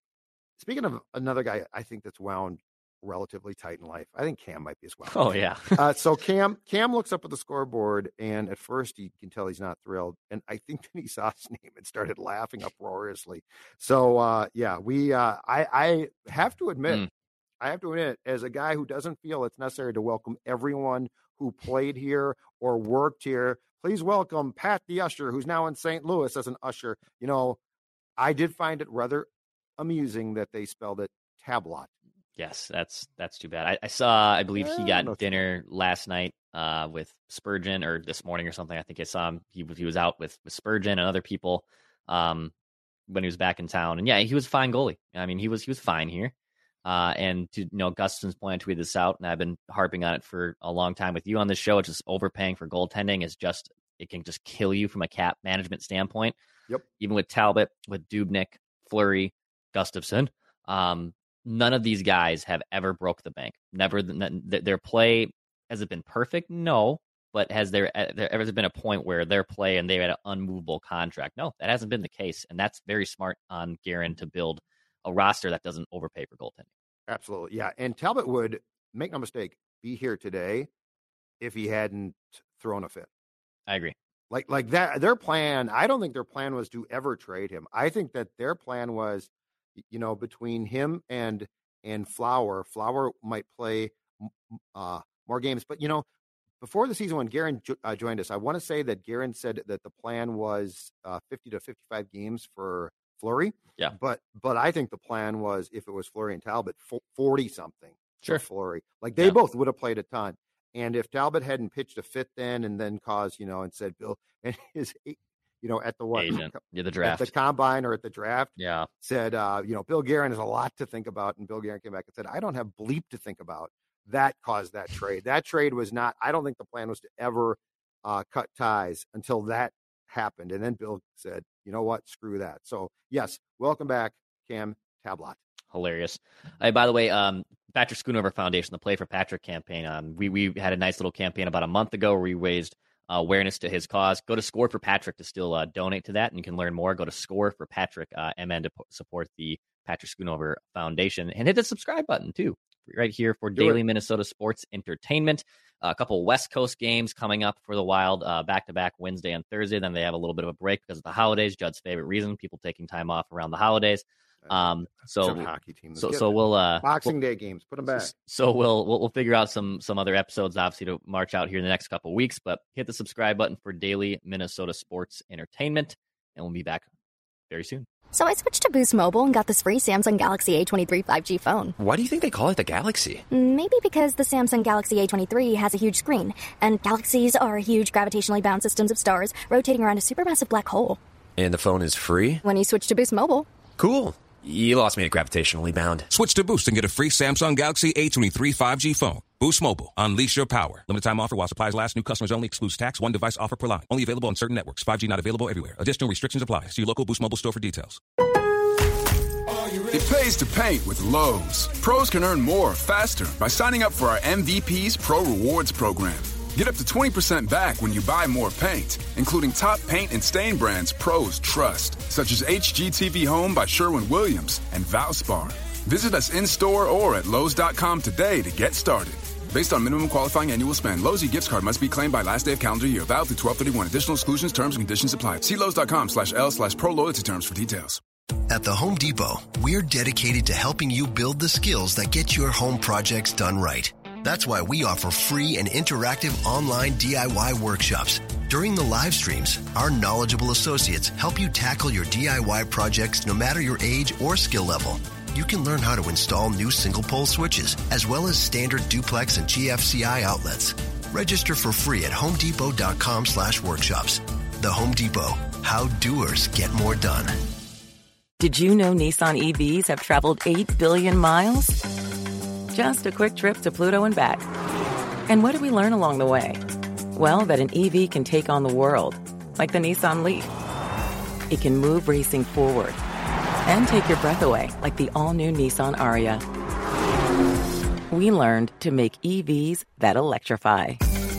speaking of another guy, I think that's wound relatively tight in life. I think Cam might be as well. Oh yeah, uh, so Cam Cam looks up at the scoreboard, and at first you can tell he's not thrilled. And I think that he saw his name and started laughing uproariously. So uh, yeah, we uh, I I have to admit, Mm. I have to admit, as a guy who doesn't feel it's necessary to welcome everyone who played here or worked here, please welcome Pat the usher, who's now in St. Louis as an usher. You know, I did find it rather amusing that they spelled it tablet. Yes, that's that's too bad. I, I saw, I believe he got dinner last night uh, with Spurgeon, or this morning or something. I think I saw him. He was he was out with, with Spurgeon and other people um, when he was back in town, and yeah, he was a fine goalie. I mean, he was he was fine here. Uh, and to you know, Gustavsson's point, I tweeted this out, and I've been harping on it for a long time with you on this show. It's just overpaying for goaltending is just it can just kill you from a cap management standpoint. Yep. Even with Talbot, with Dubnyk, Fleury, Gustavsson, um, none of these guys have ever broke the bank. Never th- th- their play has it been perfect? No. But has there, there ever been a point where their play and they had an unmovable contract? No, that hasn't been the case, and that's very smart on Guerin to build a roster that doesn't overpay for goaltending. Absolutely. Yeah. And Talbot would, make no mistake, be here today if he hadn't thrown a fit. I agree. Like like that their plan, I don't think their plan was to ever trade him. I think that their plan was you know between him and and Flower, Flower might play uh more games, but you know before the season when Guerin jo- uh, joined us, I want to say that Guerin said that the plan was uh, 50 to 55 games for Fleury. Yeah. But but I think the plan was if it was Fleury and Talbot, 40 something Sure. for Fleury. Like they Yeah. both would have played a ton. And if Talbot hadn't pitched a fit then and then caused, you know, and said Bill and his you know, at the what Agent, yeah, the draft. at the combine or at the draft yeah, said, uh, you know, Bill Guerin has a lot to think about. And Bill Guerin came back and said, I don't have bleep to think about. That caused that trade. That trade was not, I don't think the plan was to ever uh, cut ties until that happened. And then Bill said, you know what? Screw that. So, yes, welcome back, Cam Tablat. Hilarious. Hey, by the way, um, Patrick Schoonover Foundation, the Play for Patrick campaign. Um, we we had a nice little campaign about a month ago where we raised awareness to his cause. Go to Score for Patrick to still uh, donate to that, and you can learn more. Go to Score for Patrick uh, MN to support the Patrick Schoonover Foundation, and hit the subscribe button too, right here for Do daily it. Minnesota sports entertainment. a couple West Coast games coming up for the Wild, back to back Wednesday and Thursday. Then they have a little bit of a break because of the holidays. Judd's favorite reason: people taking time off around the holidays. Um, so hockey team. Let's so so there. we'll uh Boxing we'll- Day games, put them back. so we'll, we'll we'll figure out some some other episodes, obviously, to march out here in the next couple weeks. But hit the subscribe button for daily Minnesota sports entertainment, and we'll be back very soon. So I switched to Boost Mobile and got this free Samsung Galaxy A23 5G phone. Why do you think they call it the Galaxy? Maybe because the Samsung Galaxy A23 has a huge screen, and galaxies are huge gravitationally bound systems of stars rotating around a supermassive black hole. And the phone is free? When you switch to Boost Mobile, Cool. You lost me at gravitationally bound. Switch to Boost and get a free Samsung Galaxy A23 5G phone. Boost Mobile. Unleash your power. Limited time offer while supplies last. New customers only. Excludes tax. One device offer per line. Only available on certain networks. 5G not available everywhere. Additional restrictions apply. See your local Boost Mobile store for details. It pays to paint with Lowe's. Pros can earn more faster by signing up for our MVPs Pro Rewards program. Get up to 20% back when you buy more paint, including top paint and stain brands pros trust, such as HGTV Home by Sherwin Williams and Valspar. Visit us in store or at Lowe's.com today to get started. Based on minimum qualifying annual spend, Lowe's gift card must be claimed by last day of calendar year. Valid through 1231. Additional exclusions, terms, and conditions apply. See Lowe's.com slash L slash pro loyalty terms for details. At the Home Depot, we're dedicated to helping you build the skills that get your home projects done right. That's why we offer free and interactive online DIY workshops. During the live streams, our knowledgeable associates help you tackle your DIY projects no matter your age or skill level. You can learn how to install new single pole switches, as well as standard duplex and GFCI outlets. Register for free at homedepot.com slash workshops. The Home Depot, how doers get more done. Did you know Nissan EVs have traveled 8 billion miles? Just a quick trip to Pluto and back. And what did we learn along the way? Well, that an EV can take on the world, like the Nissan Leaf. It can move racing forward and take your breath away, like the all new Nissan Ariya. We learned to make EVs that electrify.